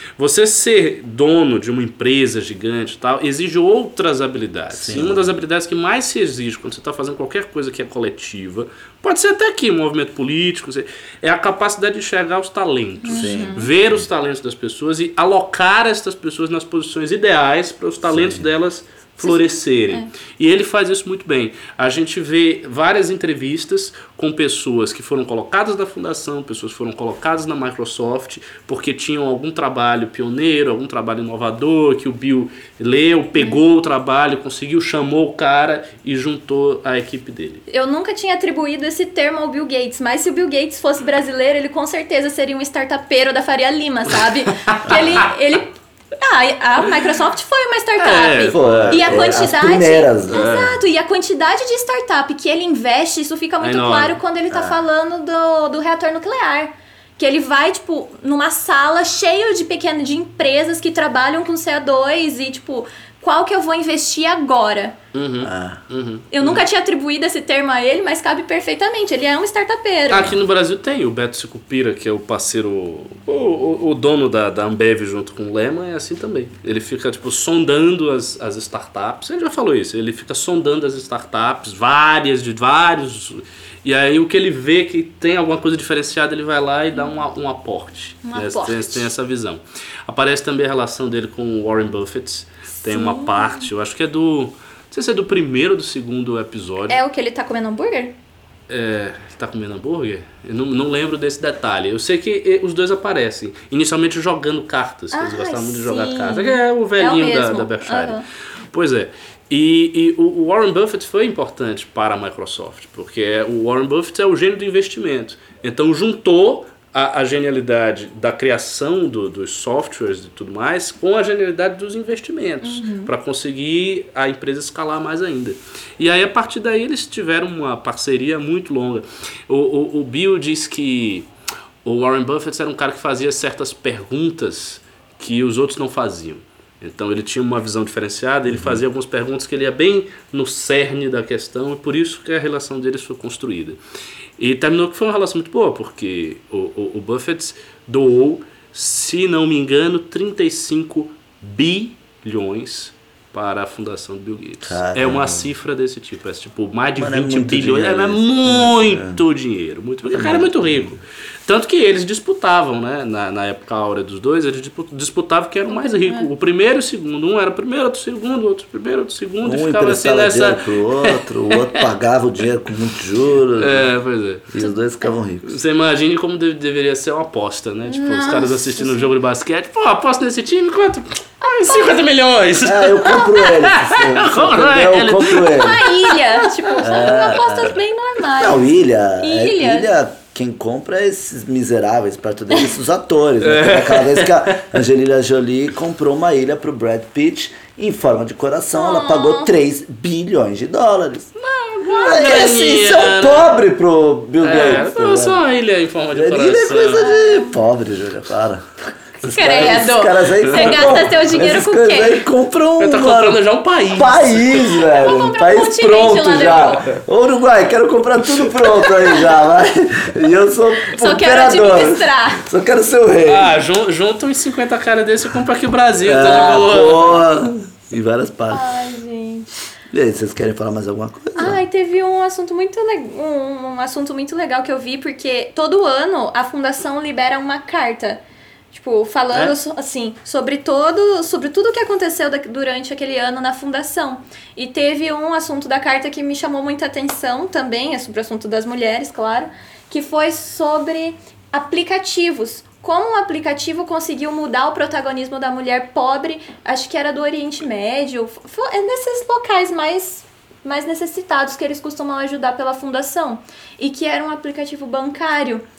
Você ser dono de uma empresa gigante e tal, exige outras habilidades. Sim. E uma das habilidades que mais se exige quando você está fazendo qualquer coisa que é coletiva, pode ser até aqui um movimento político, é a capacidade de enxergar os talentos. Ver os talentos das pessoas e alocar essas pessoas nas posições ideais para os talentos delas florescerem. E ele faz isso muito bem. A gente vê várias entrevistas com pessoas que foram colocadas na fundação, pessoas que foram colocadas na Microsoft, porque tinham algum trabalho pioneiro, algum trabalho inovador, que o Bill leu, pegou o trabalho, conseguiu, chamou o cara e juntou a equipe dele. Eu nunca tinha atribuído esse termo ao Bill Gates, mas se o Bill Gates fosse brasileiro, ele com certeza seria um startupeiro da Faria Lima, sabe? Porque ele, ele ah, a Microsoft foi uma startup. É, Foi, e a é, quantidade. as primeiras, né? Exato, e a quantidade de startup que ele investe, isso fica muito enorme. claro quando ele tá falando do, do reator nuclear. Que ele vai, tipo, numa sala cheia de pequenas de empresas que trabalham com CO2 e, tipo, qual que eu vou investir agora? Ah, Eu nunca tinha atribuído esse termo a ele, mas cabe perfeitamente. Ele é um startupeiro. Aqui no Brasil tem o Beto Sicupira, que é o parceiro, o, o, o dono da, da Ambev junto com o Lehman, é assim também. Ele fica, tipo, sondando as, as startups. Ele já falou isso, ele fica sondando as startups, várias, de vários. E aí o que ele vê que tem alguma coisa diferenciada, ele vai lá e dá um, um aporte. Um né? aporte. Tem, tem essa visão. Aparece também a relação dele com o Warren Buffett. Tem uma parte, eu acho que é do. Não sei se é do primeiro ou do segundo episódio. É o que ele tá comendo hambúrguer? É, ele tá comendo hambúrguer? Eu não, não lembro desse detalhe. Eu sei que os dois aparecem. Inicialmente jogando cartas, que eles Ah, gostavam muito de jogar cartas. É o velhinho É o da, da Berkshire. Aham. Pois é. E, e o o Warren Buffett foi importante para a Microsoft, porque é- o Warren Buffett é o gênio do investimento. Então juntou a, a genialidade da criação do- dos softwares e tudo mais com a genialidade dos investimentos para conseguir a empresa escalar mais ainda. E aí a partir daí eles tiveram uma parceria muito longa. O, o, o Bill diz que o Warren Buffett era um cara que fazia certas perguntas que os outros não faziam. Então ele tinha uma visão diferenciada, ele fazia algumas perguntas que ele ia bem no cerne da questão e por isso que a relação deles foi construída. E terminou que foi uma relação muito boa, porque o, o, o Buffett doou, se não me engano, 35 bilhões para a fundação do Bill Gates. Caramba. É uma cifra desse tipo, é tipo mais de Mano, é 20 muito bilhões, é, dinheiro é muito dinheiro, muito, porque o cara é muito rico. Tanto que eles disputavam, né? Na, na época áurea dos dois, eles dispu- disputavam quem era o mais rico. O primeiro e o segundo. Um era o primeiro, outro o segundo, outro o primeiro, outro o segundo. e um ficava assim nessa. pro outro, o outro pagava o dinheiro com muitos juros. É, pois é. E os dois ficavam ricos. Você imagine como de- deveria ser uma aposta, né? Tipo, os caras Nossa assistindo um jogo de basquete. Pô, aposta nesse time, quanto? Ah, 50 milhões! Ah, eu compro ele. Se você compro ele. eu compro ele. Uma ilha, tipo, apostas bem normais. Não, ilha. é- Ilha. Ilha, quem compra é esses miseráveis, perto deles, os atores. Né? Teve Aquela vez que a Angelina Jolie comprou uma ilha pro Brad Pitt em forma de coração, ela pagou 3 bilhões de dólares. Não, é assim, isso é um graninha, pobre pro Bill É, Gates. tá não, só uma ilha em forma de Ilha coração. é coisa de pobre, Júlia, para. Esses Credo. caras aí Você compram- gasta seu dinheiro com o quê? aí compram tá mano, comprando já um país. país, velho. Um comprar um país continente pronto lá já. Uruguai, quero comprar tudo pronto aí já, vai. E eu sou Só quero imperador. administrar. Só quero ser o rei. Ah, jun- junta uns 50 caras desse e compra aqui o Brasil, tá Ah, de boa. porra. Em várias partes. Ai, gente. E aí, vocês querem falar mais alguma coisa? Ai, teve um assunto muito um, um assunto muito legal que eu vi, porque todo ano a fundação libera uma carta. Tipo, falando É? assim, sobre todo, sobre tudo que aconteceu durante aquele ano na fundação. E teve um assunto da carta que me chamou muita atenção também, é sobre o assunto das mulheres, claro, que foi sobre aplicativos. Como um aplicativo conseguiu mudar o protagonismo da mulher pobre, acho que era do Oriente Médio, é nesses locais mais mais necessitados que eles costumam ajudar pela fundação e que era um aplicativo bancário